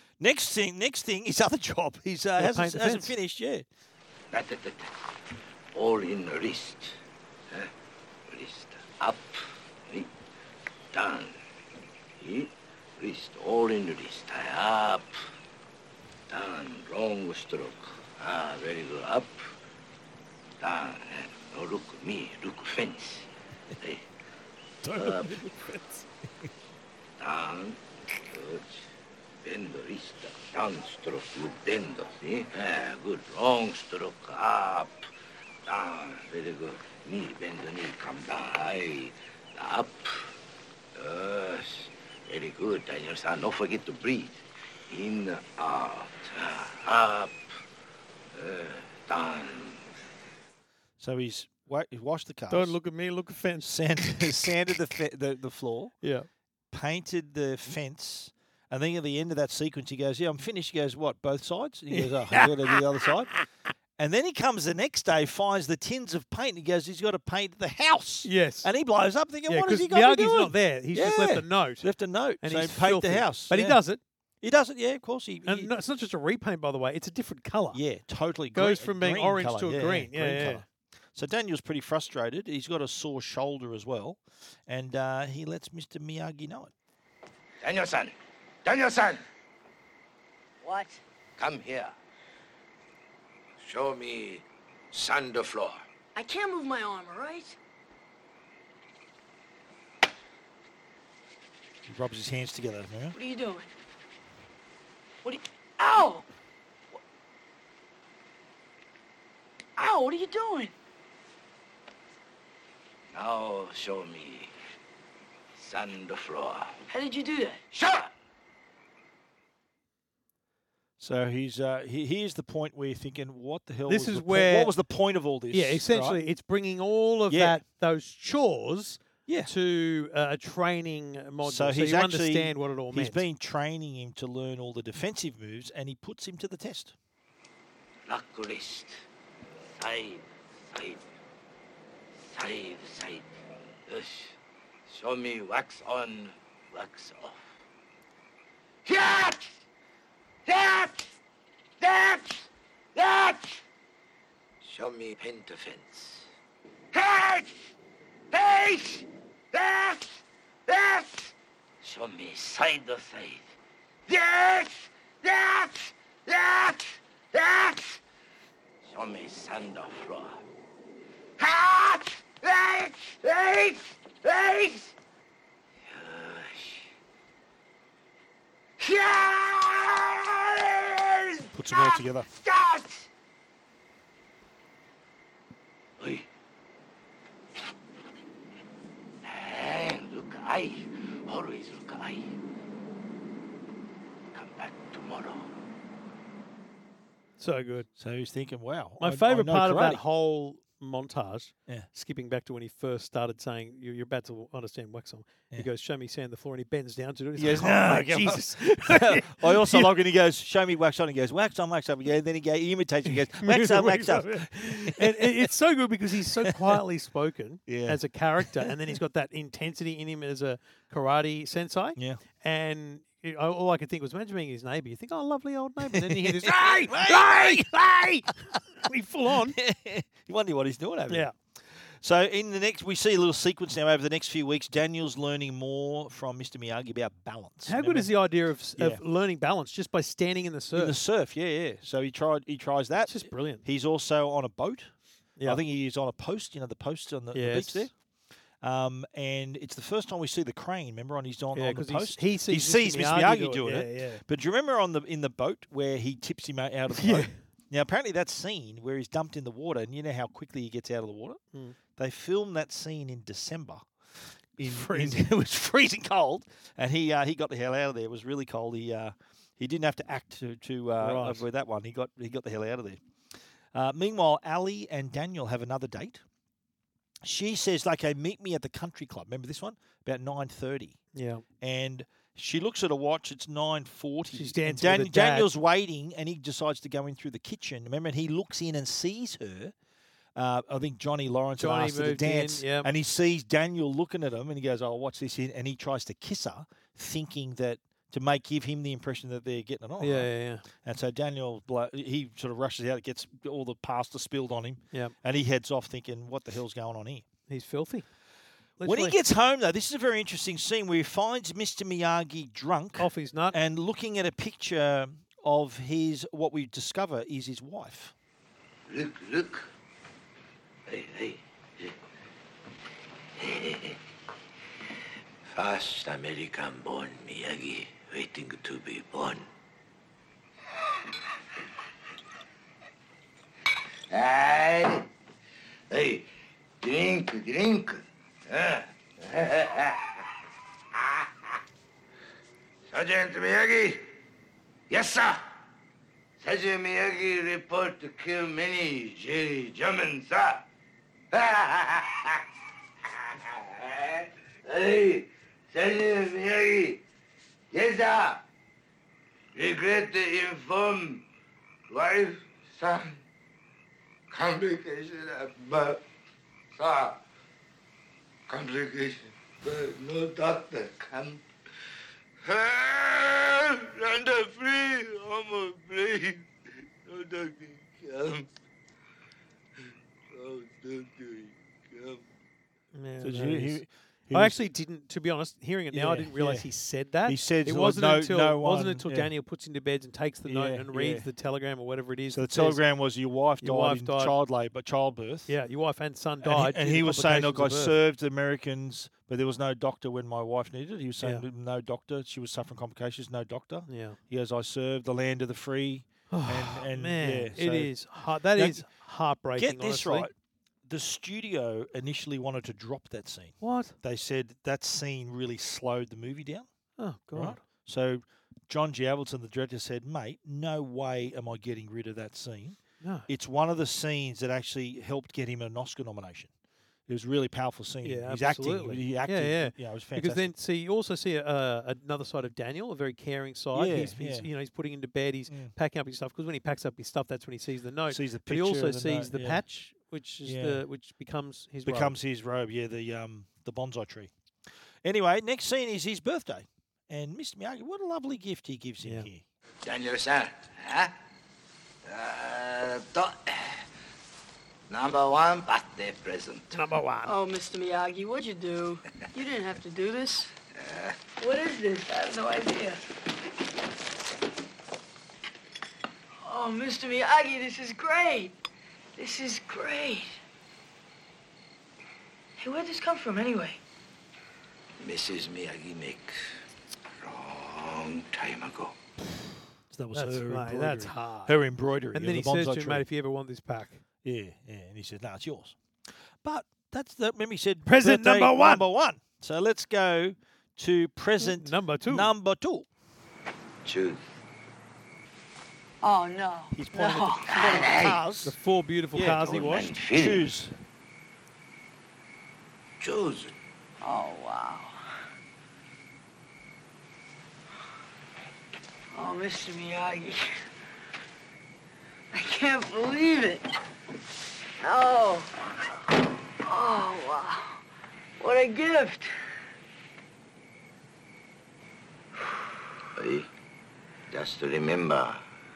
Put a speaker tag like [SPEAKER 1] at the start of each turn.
[SPEAKER 1] Next thing, next thing, his other job. He's uh,
[SPEAKER 2] Yeah, paint
[SPEAKER 1] hasn't,
[SPEAKER 2] the
[SPEAKER 1] hasn't
[SPEAKER 2] fence.
[SPEAKER 1] finished yet.
[SPEAKER 2] All in wrist. Huh? Wrist up. eh? Down. eh? Wrist all in wrist. Up. Down. Long stroke. Ah, very good. Up. Down. eh? No, look at me. Look fence. Eh? Up. Down. Good. Bend the wrist. Down stroke. You bend the see? Ah, good. Long stroke. Up. Down. Very good. Knee. Bend the knee. Come down. Aye. Up. Yes. Very good, Daniel-san. Don't forget to breathe. In, out. Ah, Up. Uh, down.
[SPEAKER 1] So he's, wa- he's washed the cars.
[SPEAKER 3] Don't look at me. Look at fence.
[SPEAKER 1] Sand, sanded the, fe- the the floor.
[SPEAKER 3] Yeah.
[SPEAKER 1] Painted the fence. And then at the end of that sequence, he goes, "Yeah, I'm finished." He goes, "What? Both sides?" And he goes, "Oh, I got to do the other side." And then he comes the next day, finds the tins of paint. And he goes, "He's got to paint the house."
[SPEAKER 3] Yes.
[SPEAKER 1] And he blows up, thinking,
[SPEAKER 3] Yeah,
[SPEAKER 1] "What has
[SPEAKER 3] 'cause
[SPEAKER 1] he got to
[SPEAKER 3] Miyagi's
[SPEAKER 1] do?"
[SPEAKER 3] not there. He's just left a note.
[SPEAKER 1] Left a note,
[SPEAKER 3] And
[SPEAKER 1] saying,
[SPEAKER 3] he's
[SPEAKER 1] "Paint
[SPEAKER 3] filthy.
[SPEAKER 1] the house."
[SPEAKER 3] But he
[SPEAKER 1] Yeah.
[SPEAKER 3] does it.
[SPEAKER 1] He does it. Yeah, of course he.
[SPEAKER 3] And
[SPEAKER 1] he-
[SPEAKER 3] no, it's not just a repaint, by the way. It's a different color.
[SPEAKER 1] Yeah, totally
[SPEAKER 3] Goes
[SPEAKER 1] green-
[SPEAKER 3] from being
[SPEAKER 1] green
[SPEAKER 3] orange
[SPEAKER 1] colour.
[SPEAKER 3] to a
[SPEAKER 1] Yeah,
[SPEAKER 3] green. Yeah, yeah.
[SPEAKER 1] colour. So Daniel's pretty frustrated. He's got a sore shoulder as well, and uh, he lets Mr. Miyagi know it.
[SPEAKER 2] Daniel-san. Daniel-san.
[SPEAKER 4] What?
[SPEAKER 2] Come here. Show me sand floor.
[SPEAKER 4] I can't move my arm, all right?
[SPEAKER 1] He rubs his hands together. Yeah?
[SPEAKER 4] What are you doing? What are you... Ow! Wha- Ow, Oh, what are you doing?
[SPEAKER 2] Now show me sand floor.
[SPEAKER 4] How did you do that?
[SPEAKER 2] Shut up!
[SPEAKER 1] So he's uh, he, here's the point where you're thinking, what the hell?
[SPEAKER 3] This
[SPEAKER 1] was
[SPEAKER 3] is
[SPEAKER 1] the po-
[SPEAKER 3] where-
[SPEAKER 1] what was the point of all this?
[SPEAKER 3] Yeah,
[SPEAKER 1] right?
[SPEAKER 3] essentially, it's bringing all of
[SPEAKER 1] Yeah.
[SPEAKER 3] that those chores
[SPEAKER 1] Yeah.
[SPEAKER 3] to uh, a training module, so,
[SPEAKER 1] he's
[SPEAKER 3] you
[SPEAKER 1] actually
[SPEAKER 3] understand what it all means.
[SPEAKER 1] He's been training him to learn all the defensive moves, and he puts him to the test.
[SPEAKER 2] Lock wrist. Side, side. Side, side. Yes. Show me wax on, wax off. Yes! Yes! Yes! Yes! Show army paint a fence. Hate! Hate! Yes! Yes! Show me side to side. Yes! Yes! Yes! Yes! Show me sand or floor. Hate! Hate! Hate! Hate! Yes! Yes!
[SPEAKER 1] Puts them all together.
[SPEAKER 2] Yes! Oi. Hey, Eh, look, I always look, I come back tomorrow.
[SPEAKER 3] So good.
[SPEAKER 1] So he's thinking, wow.
[SPEAKER 3] My
[SPEAKER 1] I- I
[SPEAKER 3] favorite
[SPEAKER 1] know
[SPEAKER 3] part of that
[SPEAKER 1] karate.
[SPEAKER 3] whole montage,
[SPEAKER 1] Yeah.
[SPEAKER 3] skipping back to when he first started saying, "You- "You're about to understand wax on." He
[SPEAKER 1] Yeah.
[SPEAKER 3] goes, "Show me sand the floor," and he bends down to do it.
[SPEAKER 1] He
[SPEAKER 3] He's
[SPEAKER 1] goes,
[SPEAKER 3] like,
[SPEAKER 1] "No, get-
[SPEAKER 3] "Oh, Jesus.
[SPEAKER 1] I also love when he goes, show me wax on. He goes, wax on, wax on. Yeah, then he, go, he imitates. He goes, wax on, wax on.
[SPEAKER 3] and it- it's so good because he's so quietly spoken
[SPEAKER 1] Yeah.
[SPEAKER 3] as a character, and then he's got that intensity in him as a karate sensei.
[SPEAKER 1] Yeah.
[SPEAKER 3] And it- I- all I could think was, imagine being his neighbour. You think, oh, lovely old neighbour. Then you hear this, hey,
[SPEAKER 1] Hey,
[SPEAKER 3] hey, hey, we full on.
[SPEAKER 1] you wonder what he's doing over
[SPEAKER 3] Yeah.
[SPEAKER 1] there. So in the next, we see a little sequence now over the next few weeks. Daniel's learning more from Mr. Miyagi about balance.
[SPEAKER 3] How good is the idea of, s-
[SPEAKER 1] Yeah.
[SPEAKER 3] of learning balance just by standing in the surf?
[SPEAKER 1] In the surf, yeah, yeah. So he tried. He tries that. It's
[SPEAKER 3] just brilliant.
[SPEAKER 1] He's also on a boat.
[SPEAKER 3] Yeah.
[SPEAKER 1] I think he is on a post. You know the post on the, the beach
[SPEAKER 3] Yes.
[SPEAKER 1] there. Um, and it's the first time we see the crane. Remember, on he's on,
[SPEAKER 3] Yeah,
[SPEAKER 1] on the
[SPEAKER 3] 'cause he's-
[SPEAKER 1] post.
[SPEAKER 3] he
[SPEAKER 1] he
[SPEAKER 3] sees
[SPEAKER 1] sees
[SPEAKER 3] Mr.
[SPEAKER 1] Mr. Miyagi
[SPEAKER 3] Miyagi do it,
[SPEAKER 1] doing it.
[SPEAKER 3] yeah, yeah.
[SPEAKER 1] But do you remember on the in the boat where he tips him out out of the boat? Now apparently that scene where he's dumped in the water, and you know how quickly he gets out of the water.
[SPEAKER 3] Mm.
[SPEAKER 1] They filmed that scene in December. In, in-
[SPEAKER 3] Freezing.
[SPEAKER 1] it was freezing cold, and he uh, he got the hell out of there. It was really cold. He uh, he didn't have to act to to uh,
[SPEAKER 3] Right.
[SPEAKER 1] over that one. He got he got the hell out of there. Uh, meanwhile, Ali and Daniel have another date. She says, "Okay, meet me at the country club." Remember this one about nine thirty,
[SPEAKER 3] Yeah.
[SPEAKER 1] and she looks at her watch. It's nine forty.
[SPEAKER 3] She's dancing with her dad.
[SPEAKER 1] Daniel's waiting, and he decides to go in through the kitchen. Remember, and he looks in and sees her. Uh, I think Johnny Lawrence had
[SPEAKER 3] Johnny
[SPEAKER 1] asked her to
[SPEAKER 3] moved in,
[SPEAKER 1] dance,
[SPEAKER 3] yep.
[SPEAKER 1] and he sees Daniel looking at him, and he goes, "Oh, what's this?" here?" And he tries to kiss her, thinking that to make give him the impression that they're getting it on.
[SPEAKER 3] Yeah,
[SPEAKER 1] right?
[SPEAKER 3] yeah, yeah.
[SPEAKER 1] And so Daniel, blo- he sort of rushes out, gets all the pasta spilled on him,
[SPEAKER 3] Yep.
[SPEAKER 1] and he heads off thinking, "What the hell's going on here?"
[SPEAKER 3] He's filthy.
[SPEAKER 1] When
[SPEAKER 3] Literally.
[SPEAKER 1] he gets home, though, this is a very interesting scene where he finds Mr. Miyagi drunk
[SPEAKER 3] off his nut
[SPEAKER 1] and looking at a picture of his what we discover is his wife.
[SPEAKER 2] Look, look. Hey, hey. First American born Miyagi waiting to be born. Hey, hey, drink, drink. Huh? Sergeant Miyagi? Yes, sir. Sergeant Miyagi report to kill many Jerry German, sir. hey, Sergeant Miyagi. Yes, sir. Regret to inform wife, son, complication of birth, sir. Complication, but no doctor can Help! Render free! I'm a free! No doctor come. No doctor come.
[SPEAKER 3] Yeah,
[SPEAKER 1] So
[SPEAKER 3] no,
[SPEAKER 1] you-
[SPEAKER 3] he's-
[SPEAKER 1] he- he
[SPEAKER 3] I
[SPEAKER 1] was-
[SPEAKER 3] actually didn't, to be honest, hearing it now, I
[SPEAKER 1] Yeah,
[SPEAKER 3] didn't realize
[SPEAKER 1] yeah.
[SPEAKER 3] he said that.
[SPEAKER 1] He said
[SPEAKER 3] it
[SPEAKER 1] so,
[SPEAKER 3] wasn't
[SPEAKER 1] no-
[SPEAKER 3] until
[SPEAKER 1] no
[SPEAKER 3] wasn't
[SPEAKER 1] one,
[SPEAKER 3] until
[SPEAKER 1] yeah.
[SPEAKER 3] Daniel puts him to bed and takes the note
[SPEAKER 1] Yeah,
[SPEAKER 3] and reads
[SPEAKER 1] yeah.
[SPEAKER 3] the telegram or whatever it is.
[SPEAKER 1] So the
[SPEAKER 3] that says,
[SPEAKER 1] telegram was your wife died
[SPEAKER 3] "Your wife
[SPEAKER 1] in
[SPEAKER 3] died."
[SPEAKER 1] child labor, childbirth.
[SPEAKER 3] Yeah, your wife and son
[SPEAKER 1] And he-
[SPEAKER 3] died.
[SPEAKER 1] And
[SPEAKER 3] due
[SPEAKER 1] he,
[SPEAKER 3] to
[SPEAKER 1] was saying, look, I
[SPEAKER 3] complications of birth."
[SPEAKER 1] served Americans, but there was no doctor when my wife needed it. He was saying,
[SPEAKER 3] Yeah.
[SPEAKER 1] no doctor. She was suffering complications, no doctor.
[SPEAKER 3] Yeah. Oh,
[SPEAKER 1] He goes, I served the land of the free. and, and
[SPEAKER 3] Man,
[SPEAKER 1] yeah,
[SPEAKER 3] it
[SPEAKER 1] so-
[SPEAKER 3] is heart, that
[SPEAKER 1] Now,
[SPEAKER 3] is heartbreaking.
[SPEAKER 1] Get this
[SPEAKER 3] honestly.
[SPEAKER 1] right. The studio initially wanted to drop that scene.
[SPEAKER 3] What?
[SPEAKER 1] They said that scene really slowed the movie down.
[SPEAKER 3] Oh God.
[SPEAKER 1] Right? So John Giavaldson, the director, said, "Mate, no way am I getting rid of that scene.
[SPEAKER 3] No.
[SPEAKER 1] It's one of the scenes that actually helped get him an Oscar nomination. It was a really powerful scene.
[SPEAKER 3] Yeah,
[SPEAKER 1] He's
[SPEAKER 3] absolutely.
[SPEAKER 1] acting. He acted.
[SPEAKER 3] Yeah, yeah.
[SPEAKER 1] yeah. It was
[SPEAKER 3] Because
[SPEAKER 1] fantastic.
[SPEAKER 3] then, see, you also see uh, another side of Daniel, a very caring side.
[SPEAKER 1] Yeah,
[SPEAKER 3] he's, he's
[SPEAKER 1] yeah.
[SPEAKER 3] you know he's putting into bed, he's
[SPEAKER 1] Mm.
[SPEAKER 3] packing up his stuff. Because when he packs up his stuff, that's when he sees the note.
[SPEAKER 1] Sees the
[SPEAKER 3] but he
[SPEAKER 1] picture
[SPEAKER 3] also
[SPEAKER 1] and the note,
[SPEAKER 3] sees the
[SPEAKER 1] yeah.
[SPEAKER 3] patch, which is
[SPEAKER 1] Yeah.
[SPEAKER 3] the which becomes his role.
[SPEAKER 1] becomes his robe. Yeah, the um the bonsai tree. Anyway, next scene is his birthday, and Mr. Miyagi, what a lovely gift he gives him here.
[SPEAKER 2] eh? Daniel, sir. Huh? Uh, do- Number one birthday present.
[SPEAKER 3] Number one.
[SPEAKER 4] Oh, Mr. Miyagi, what'd you do? You didn't have to do this.
[SPEAKER 2] Uh,
[SPEAKER 4] What is this? I have no idea. Oh, Mr. Miyagi, this is great. This is great. Hey, where'd this come from anyway?
[SPEAKER 2] Mrs. Miyagi make long time ago.
[SPEAKER 1] So that was
[SPEAKER 3] That's
[SPEAKER 1] her
[SPEAKER 3] right,
[SPEAKER 1] embroidery.
[SPEAKER 3] that's hard.
[SPEAKER 1] Her embroidery. of
[SPEAKER 3] And then
[SPEAKER 1] the
[SPEAKER 3] he says
[SPEAKER 1] bonsai
[SPEAKER 3] to him,
[SPEAKER 1] tree.
[SPEAKER 3] mate, if you ever want this pack.
[SPEAKER 1] Yeah, yeah. And he said, no, it's yours. But that's the, remember he said
[SPEAKER 3] Present
[SPEAKER 1] birthday
[SPEAKER 3] number one.
[SPEAKER 1] Number one. So let's go to present
[SPEAKER 3] Mm, number two.
[SPEAKER 1] Number two.
[SPEAKER 2] Choose.
[SPEAKER 4] Oh, no.
[SPEAKER 3] He's
[SPEAKER 4] pointing
[SPEAKER 3] at the-
[SPEAKER 4] no.
[SPEAKER 3] Cars. The four beautiful
[SPEAKER 4] Yeah,
[SPEAKER 3] cars he
[SPEAKER 4] don't
[SPEAKER 3] washed.
[SPEAKER 4] mind
[SPEAKER 1] Choose.
[SPEAKER 2] Choose.
[SPEAKER 4] Oh, wow. Oh, Mr. Miyagi. I can't believe it. Oh. Oh, wow. What a gift.
[SPEAKER 2] I just remember,